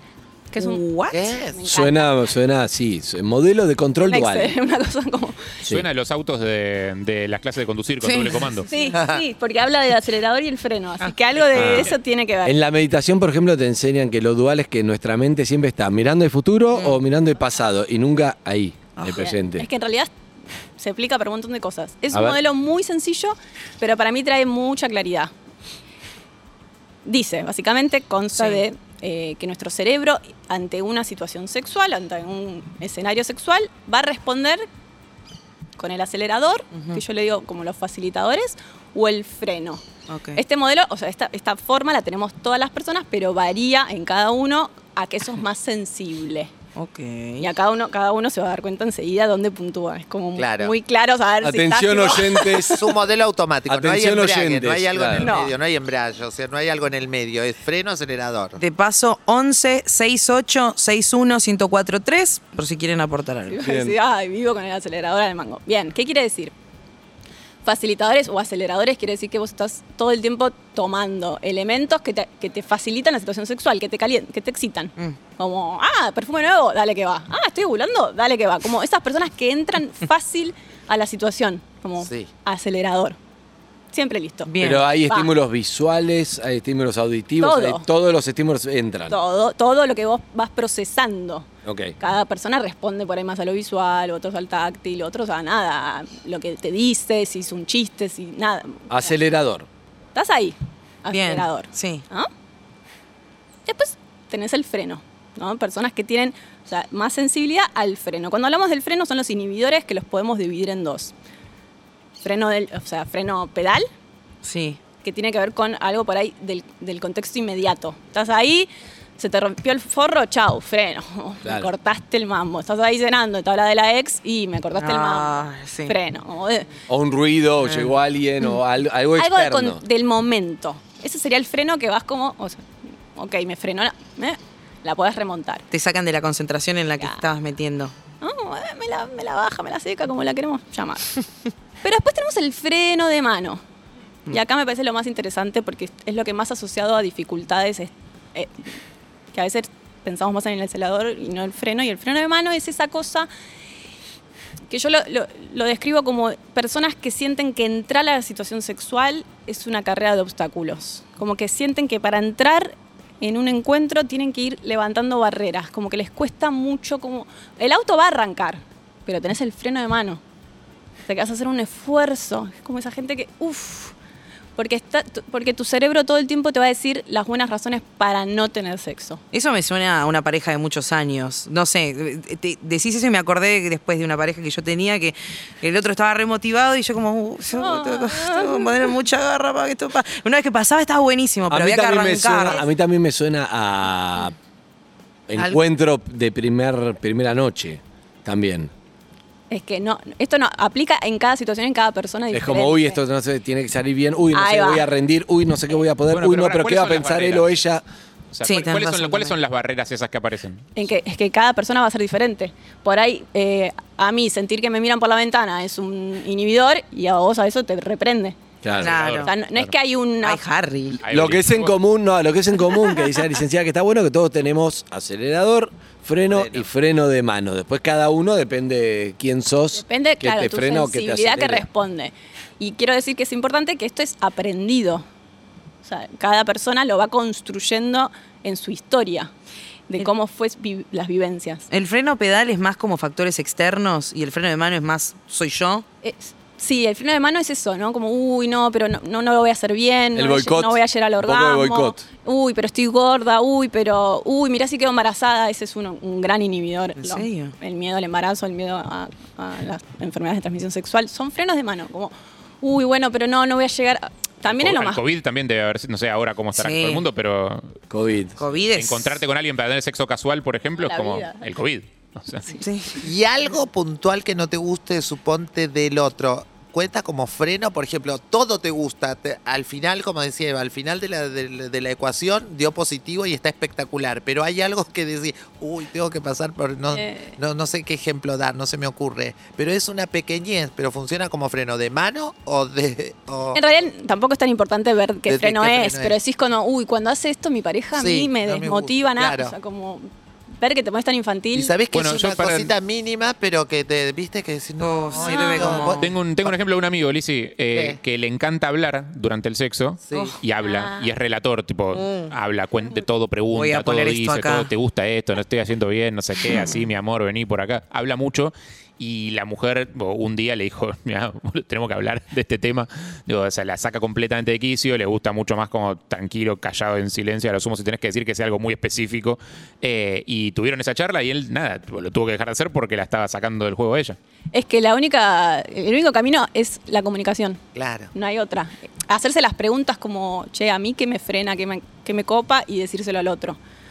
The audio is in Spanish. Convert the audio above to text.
Que es un ¿What? ¿Qué es? Me encanta. Suena, suena así, su- modelo de control Next, dual. una cosa como... Sí. Suena a los autos de, de las clases de conducir con Sí. doble comando. Sí, sí, porque habla del acelerador y el freno, así que algo de Ah. eso tiene que ver. En la meditación, por ejemplo, te enseñan que lo dual es que nuestra mente siempre está mirando el futuro o mirando el pasado y nunca ahí, el presente. Mm. Ah, Es que en realidad se aplica para un montón de cosas. Es A un ver. modelo muy sencillo, pero para mí trae mucha claridad. Dice, básicamente consta Sí. de eh, que nuestro cerebro, ante una situación sexual, ante un escenario sexual, va a responder con el acelerador, que yo le digo como los facilitadores, o el freno. Ok. Este modelo, o sea, esta, esta forma la tenemos todas las personas, pero varía en cada uno a que eso es más sensible. Ok. Y a cada uno, cada uno se va a dar cuenta enseguida dónde puntúa. Es como Claro. muy claro saber Atención si estás, tipo, oyentes. Es un modelo automático, Atención, no hay embrague, oyentes, no hay algo en el claro. medio, no hay embrague, o sea, no hay algo en el medio, es freno acelerador. De paso, 11 68 61 1043, por si quieren aportar algo. Iba a decir, Bien. "Ay, vivo con el acelerador al mango. Bien, ¿qué quiere decir? Facilitadores o aceleradores quiere decir que vos estás todo el tiempo tomando elementos que te, que te facilitan la situación sexual, que te calien- que te excitan. Mm. Como, ah, perfume nuevo, dale que va. Ah, estoy ovulando, dale que va. Como esas personas que entran fácil a la situación, como Sí. acelerador. Siempre listo. Bien. Pero hay Va. estímulos visuales, hay estímulos auditivos, Todo. hay- todos los estímulos entran. Todo, todo lo que vos vas procesando. Ok. Cada persona responde por ahí más a lo visual, otros al táctil, otros a nada, a lo que te dice, si es un chiste, si nada. Acelerador. Estás ahí, Bien. acelerador. Sí. ¿no? Después tenés el freno, ¿no? Personas que tienen o sea, más sensibilidad al freno. Cuando hablamos del freno son los inhibidores que los podemos dividir en dos. Freno del, o sea, freno pedal, Sí. que tiene que ver con algo por ahí del, del contexto inmediato. Estás ahí, se te rompió el forro, chau, freno. Me Claro. cortaste el mambo. Estás ahí cenando, te habla de la ex y me cortaste Ah, el mambo. sí. Freno. Como, eh, O un ruido, o llegó alguien, o al- algo, Algo de externo. con- del momento. Ese sería el freno que vas como, o sea, ok, me frenó, la, eh, la podés remontar. Te sacan de la concentración en la que Ya. estabas metiendo. No, eh, me, la, me la baja, me la seca, como la queremos llamar. Pero después tenemos el freno de mano. Y acá me parece lo más interesante porque es lo que más asociado a dificultades, es- eh, que a veces pensamos más en el acelerador y no el freno. Y el freno de mano es esa cosa que yo lo, lo- lo describo como personas que sienten que entrar a la situación sexual es una carrera de obstáculos. Como que sienten que para entrar en un encuentro tienen que ir levantando barreras, como que les cuesta mucho, como... El auto va a arrancar, pero tenés el freno de mano. O sea, que vas a hacer un esfuerzo. Es como esa gente que, uff, porque, está, porque tu cerebro todo el tiempo te va a decir las buenas razones para no tener sexo. Eso me suena a una pareja de muchos años. No sé, te- decís eso y me acordé después de una pareja que yo tenía que el otro estaba remotivado y yo como, uh, yo tengo, que- tengo que poner mucha garra para que esto pase. Una vez que pasaba estaba buenísimo, pero a, mí había que también arrancar. me suena, a mí también me suena a encuentro de primer, primera noche también. Es que no, esto no aplica en cada situación, en cada persona Es diferente. como, uy, esto no sé, tiene que salir bien, uy, no Ahí sé, va. voy a rendir, uy, no sé qué voy a poder, Bueno, uy, pero no, pará, pero ¿qué ¿cuáles va a son las pensar él barreras? o ella? O sea, Sí, ¿cuál- tenés ¿cuáles, son, razón la- también. ¿Cuáles son las barreras esas que aparecen? En que, es que cada persona va a ser diferente. Por ahí, eh, a mí sentir que me miran por la ventana es un inhibidor y a vos a eso te reprende. Claro. Claro. O sea, no, no es que hay una... Ay, Harry. Ahí Lo venís. que es en Bueno, común, no, lo que es en común, que dice la licenciada que está bueno, que todos tenemos acelerador, freno, y freno de mano. Después cada uno depende quién sos, Depende, que claro, te tu frena o que te sensibilidad que, acelera. responde. Y quiero decir que es importante que esto es aprendido. O sea, cada persona lo va construyendo en su historia, de cómo fue vi- las vivencias. El freno pedal es más como factores externos y el freno de mano es más soy yo. Es- Eh, sí, el freno de mano es eso, ¿no? Como, uy, no, pero no, no, no lo voy a hacer bien, El no, voy a- boicot, no voy a llegar al un poco de orgasmo. boicot. Uy, pero estoy gorda, uy, pero, uy, mirá si quedo embarazada, ese es uno- un gran inhibidor. ¿En Lo- serio? El miedo al embarazo, el miedo a, a las enfermedades de transmisión sexual, son frenos de mano, como, uy, bueno, pero no, no voy a llegar. a-". También es lo al más... COVID también debe haber, no sé ahora cómo estará Sí. todo el mundo, pero COVID. COVID es... encontrarte con alguien para tener sexo casual, por ejemplo, La es como vida. el COVID. O sea, Sí. Y algo puntual que no te guste, suponte del otro. Cuenta como freno, por ejemplo, todo te gusta. te- al final, como decía Eva, al final de la, de- de la ecuación dio positivo y está espectacular. Pero hay algo que decir, uy, tengo que pasar por. No, Eh. no, no sé qué ejemplo dar, no se me ocurre. Pero es una pequeñez, pero funciona como freno de mano o de. o- En realidad tampoco es tan importante ver qué De- de freno qué es, freno pero es. decís cuando, uy, cuando hace esto mi pareja a Sí, mí me no me desmotiva, gusta, nada, claro. o sea, como ver que te pones tan infantil. Y sabes que Bueno, es yo una para- cosita mínima, pero que te viste que decís, no, Oh, sirve no, como- vos- Tengo un, tengo un ejemplo de un amigo, Lizzy, eh, Sí. que le encanta hablar durante el sexo Sí. Oh. y habla, Ah. y es relator, tipo, habla, cuente todo, pregunta, Mm. Voy a todo poner esto dice, acá. todo, te gusta esto, no estoy haciendo bien, no sé qué, así, mi amor, vení por acá. Habla mucho Y la mujer bo, un día le dijo, mira, tenemos que hablar de este tema. Digo, o sea, la saca completamente de quicio, le gusta mucho más como tranquilo, callado, en silencio. A lo sumo si tenés que decir que sea algo muy específico. Eh, y tuvieron esa charla y él, nada, tipo, lo tuvo que dejar de hacer porque la estaba sacando del juego a ella. Es que la única, el único camino es la comunicación. Claro. No hay otra. Hacerse las preguntas como, che, a mí qué me frena, qué me, qué me copa y decírselo al otro.